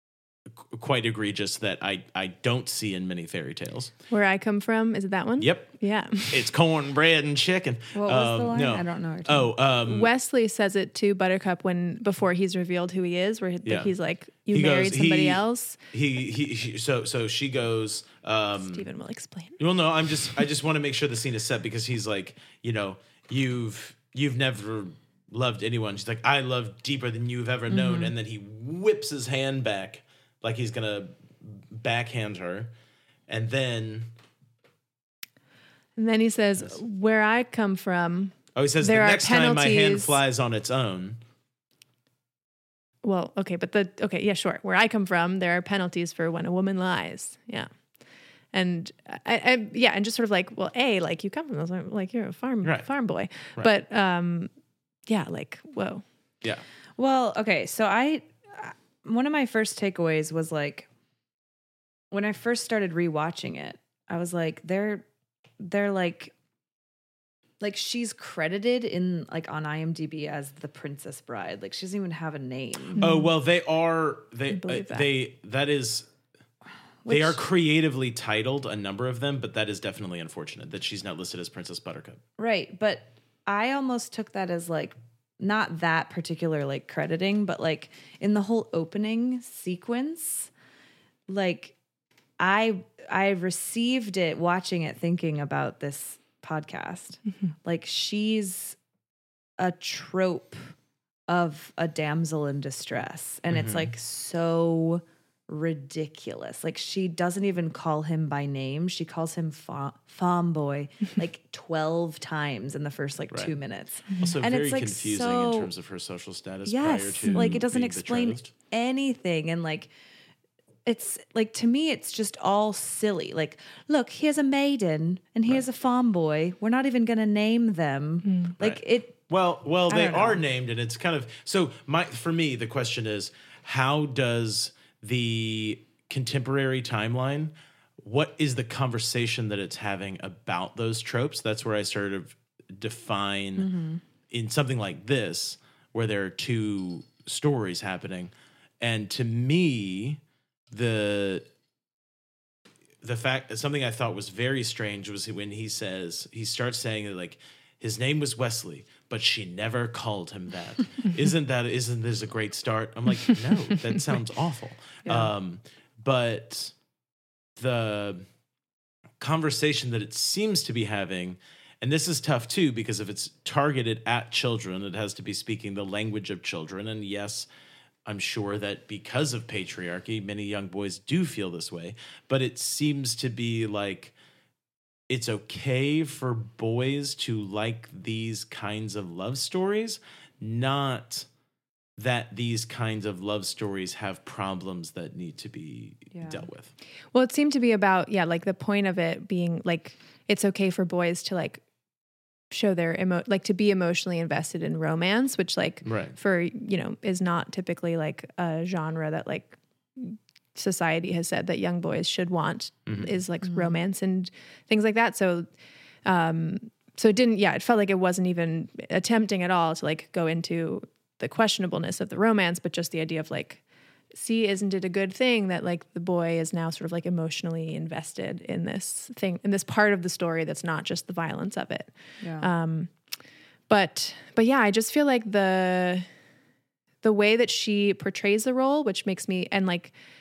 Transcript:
qu- quite egregious that I, I don't see in many fairy tales. where i come from is it that one Yep. yeah It's cornbread and chicken. What was the Um, line? no. I don't know. what you're Oh, um, Wesley says it to Buttercup when before he's revealed who he is, where he- Yeah. he's like, "You He goes, married somebody he- else." he he she, so so she goes um Stephen will explain. well no i'm just i just want to make sure the scene is set because he's like you know you've you've never loved anyone she's like i love deeper than you've ever Mm-hmm. known and then he whips his hand back like he's gonna backhand her and then And then he says, "Where I come from." oh he says There the are next time my hand penalties. flies on its own Well, okay, but the okay, yeah, sure. Where I come from, there are penalties for when a woman lies. Yeah. And I, I yeah, and just sort of like, well, a like you come from those, like you're a farm Right. farm boy, but um, yeah, like whoa, yeah Well, okay. So I, uh, one of my first takeaways was like, when I first started rewatching it, I was like, they're, they're like, like she's credited in like on IMDb as the Princess Bride. Like she doesn't even have a name. oh well they are they uh, believe that. they that is they are creatively titled a number of them, but that is definitely unfortunate that she's not listed as Princess Buttercup. Right, but I almost took that as like not that particular like crediting, but like in the whole opening sequence, like I I received it watching it thinking about this podcast. Like she's a trope of a damsel in distress and it's like so ridiculous. Like she doesn't even call him by name. She calls him fa- Fomboy like 12 times in the first like 2 minutes. Also, And very it's, like, confusing in so- terms of her social status. prior Yes, to like it doesn't being explain betrothed. anything and like it's like to me it's just all silly. Like look, here's a maiden and here's a Fomboy. We're not even going to name Hmm. them. Like Right. it Well, well, they don't know. are named, and it's kind of so. My for me, the question is, how does the contemporary timeline? What is the conversation that it's having about those tropes? That's where I sort of define Mm-hmm. in something like this, where there are two stories happening, and to me, the the fact something I thought was very strange was when he says he starts saying that like his name was Wesley, but she never called him that. isn't that isn't this a great start? I'm like, no, that sounds awful. Um, but the conversation that it seems to be having And this is tough too because if it's targeted at children, it has to be speaking the language of children. And yes, I'm sure that because of patriarchy, many young boys do feel this way, but it seems to be like it's okay for boys to like these kinds of love stories, not that these kinds of love stories have problems that need to be Yeah. dealt with. Well, it seemed to be about yeah, like the point of it being like it's okay for boys to like show their emo like to be emotionally invested in romance, which like Right. for you know is not typically like a genre that like society has said that young boys should want is like romance and things like that. So, um, so it didn't. Yeah, it felt like it wasn't even attempting at all to like go into the questionableness of the romance, but just the idea of like see isn't it a good thing that like the boy is now sort of like emotionally invested in this thing in this part of the story that's not just the violence of it Um, Yeah. but but yeah i just feel like the the way that she portrays the role which makes me and like